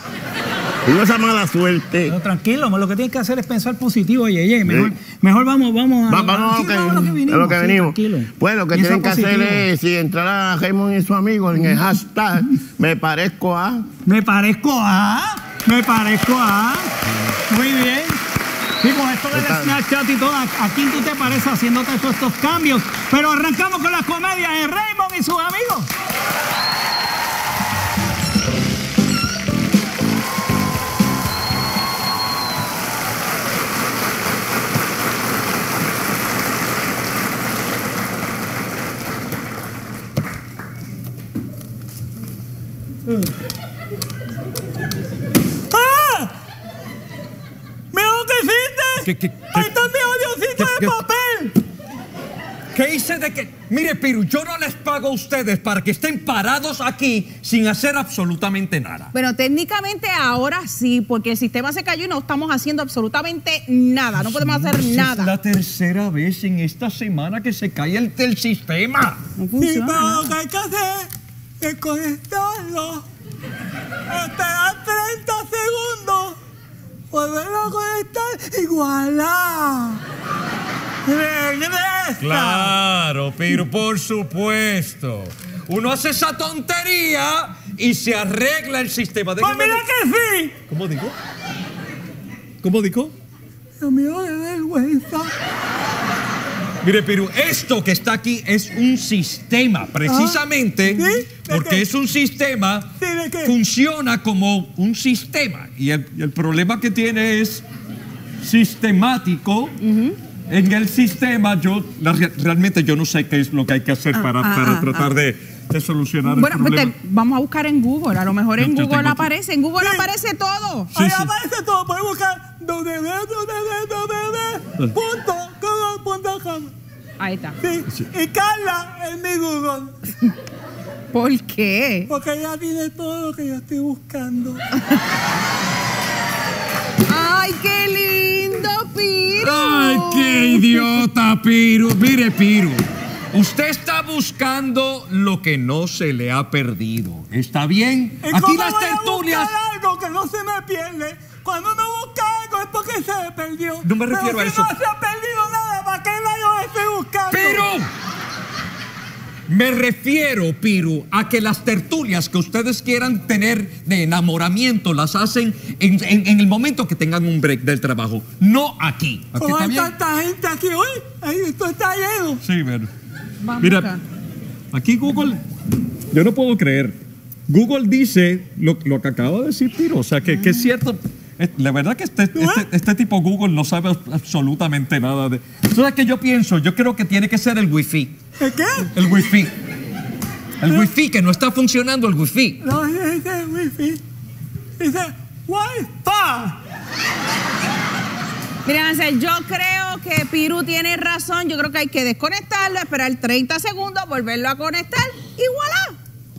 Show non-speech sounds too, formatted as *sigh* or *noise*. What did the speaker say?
Tengo esa mala suerte. Pero tranquilo, lo que tienes que hacer es pensar positivo, oye, oye, mejor, Sí. mejor vamos, vamos a, Va- vamos a lo que, a lo que vinimos. lo que sí. Pues lo que Piensa tienen que hacer es, si entrar a Raymond y su amigo en el hashtag, me parezco a... Me parezco a. Me parezco a. Muy bien. Sí, con esto del Snapchat y todo, ¿a quién tú te pareces haciéndote todos estos cambios? Pero arrancamos con las comedias de Raymond y sus amigos. ¿Qué- qué- ¡Ahí qué- está mi avioncito qué- de qué- papel! ¿Qué hice de que.? Mire, Piru, yo no les pago a ustedes para que estén parados aquí sin hacer absolutamente nada. Bueno, técnicamente ahora sí, porque el sistema se cayó y no estamos haciendo absolutamente nada. No podemos hacer Es nada. la tercera vez en esta semana que se cae el, el sistema. No funciona. lo que hay que hacer es conectarlo. Esperar 30 segundos. Volverlo a conectar. ¡Igualá! ¡Regresa! Claro, Piru, por supuesto. Uno hace esa tontería y se arregla el sistema. ¡Pues Déjeme mira que sí! ¿Cómo digo? ¿Cómo digo? Dios mío, qué vergüenza. Mire, Piru, esto que está aquí es un sistema, precisamente ¿Sí? ¿De porque es un sistema, funciona como un sistema. Y el, problema que tiene es sistemático. En el sistema, yo la- realmente yo no sé qué es lo que hay que hacer para, ah, para ah, tratar de, de solucionar Bueno, el pues problema. te- vamos a buscar en Google. A lo mejor en Yo- Google aparece. En Google Sí. aparece todo. Ahí aparece todo. Puedes buscar www.google.com. Ahí está. Sí. Y Carla es mi Google. *laughs* ¿Por qué? Porque ella tiene todo lo que yo estoy buscando. ¡Ay, qué lindo, Piro! ¡Ay, qué idiota, Piru! Mire, Piru, usted está buscando lo que no se le ha perdido. ¿Está bien? ¿Y Aquí cómo las voy a tertulias... buscar algo que no se me pierde? Cuando uno busca algo es porque se me perdió. No me refiero Pero a si eso. no se ha perdido nada, ¿para qué rayos estoy buscando? Pero me refiero, Piru, a que las tertulias que ustedes quieran tener de enamoramiento las hacen en, en- en el momento que tengan un break del trabajo, no aquí. ¿Aquí ¿Cómo está hay bien? tanta gente aquí hoy? Esto está lleno. Sí, pero... Vamos Mira, acá. aquí Google, yo no puedo creer. Google dice lo, lo que acaba de decir Piro, o sea, que, que es cierto. La verdad que este, este, este tipo Google no sabe absolutamente nada de... ¿Sabes qué yo pienso? Yo creo que tiene que ser el wifi. ¿El qué? El wifi. El wifi, que no está funcionando el wifi. No, dice wifi. Dice Wi-Fi. Miren, Ansel, yo creo que Piru tiene razón. Yo creo que hay que desconectarlo, esperar 30 segundos, volverlo a conectar y voilà.